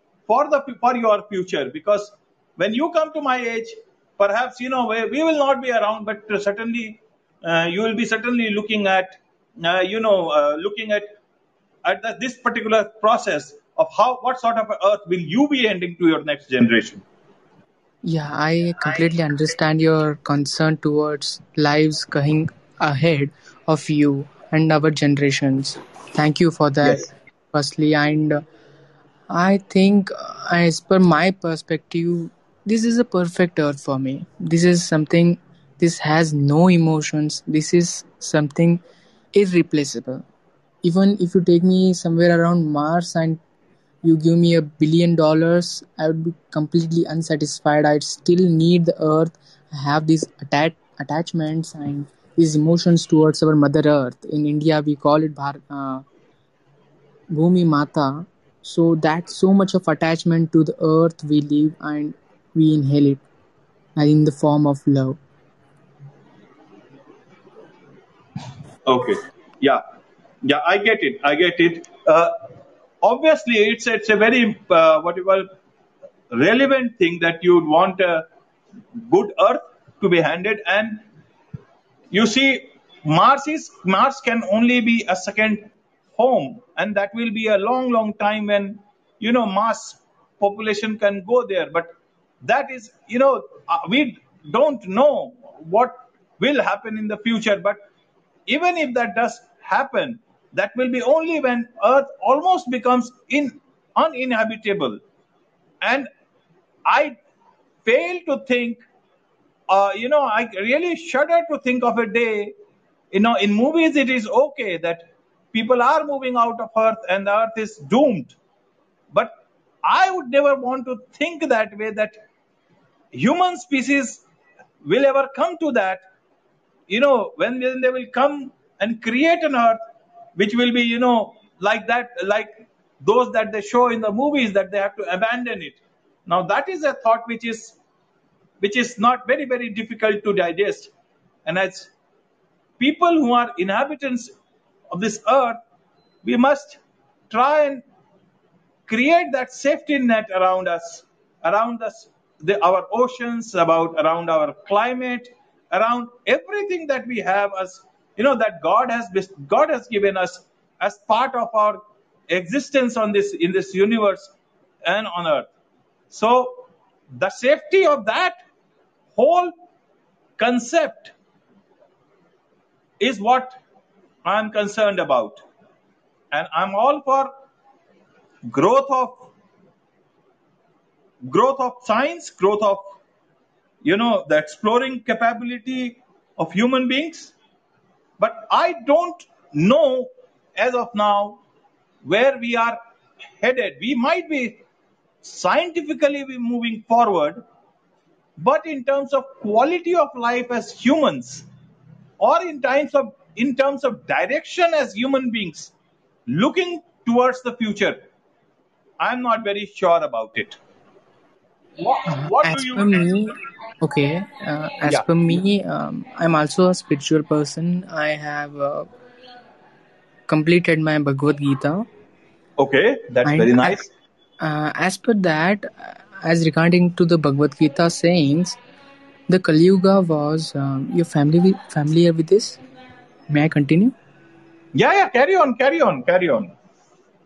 for the for your future? Because when you come to my age, perhaps you know we we will not be around, but certainly you will be certainly looking at uh, you know uh, looking at at the, this particular process of how what sort of earth will you be ending to your next generation. Yeah, I completely understand your concern towards lives going ahead of you and our generations. Thank you for that, Yes. firstly. And I think, uh, as per my perspective, this is a perfect earth for me. This is something, this has no emotions. This is something irreplaceable. Even if you take me somewhere around Mars and you give me a billion dollars, I would be completely unsatisfied. I'd still need the earth. I have these attach- attachments and these emotions towards our mother earth. In India, we call it Bhar- uh, Bhumi Mata. So that's so much of attachment to the earth we live and we inhale it in the form of love. Okay. Yeah. Yeah, I get it. I get it. Uh, obviously, it's it's a very uh, what you call relevant thing that you would want a good Earth to be handed, and you see, Mars is Mars can only be a second home, and that will be a long, long time when you know mass population can go there. But that is, you know, uh, we don't know what will happen in the future. But even if that does happen, that will be only when Earth almost becomes in uninhabitable. And I fail to think uh, you know, I really shudder to think of a day. You know, in movies, it is okay that people are moving out of Earth and the Earth is doomed. But I would never want to think that way that human species will ever come to that. You know, when, when they will come and create an Earth, which will be, you know, like that, like those that they show in the movies that they have to abandon it. Now, that is a thought which is which is not very very difficult to digest and as people who are inhabitants of this earth we must try and create that safety net around us around us the, our oceans about around our climate around everything that we have as you know that god has god has given us as part of our existence on this in this universe and on earth so the safety of that whole concept is what I'm concerned about. And I'm all for growth of growth of science, growth of you know the exploring capability of human beings. But I don't know as of now where we are headed. We might be scientifically be moving forward, but in terms of quality of life as humans, or in terms of in terms of direction as human beings looking towards the future i'm not very sure about it what, what do you okay, uh, as yeah per me, um, I'm also a spiritual person. I have uh, completed my Bhagavad Gita, okay that's and very nice uh, as per that, uh, as regarding to the Bhagavad Gita sayings, the Kali Yuga was. Um, you're family familiar with this? May I continue? yeah yeah carry on carry on carry on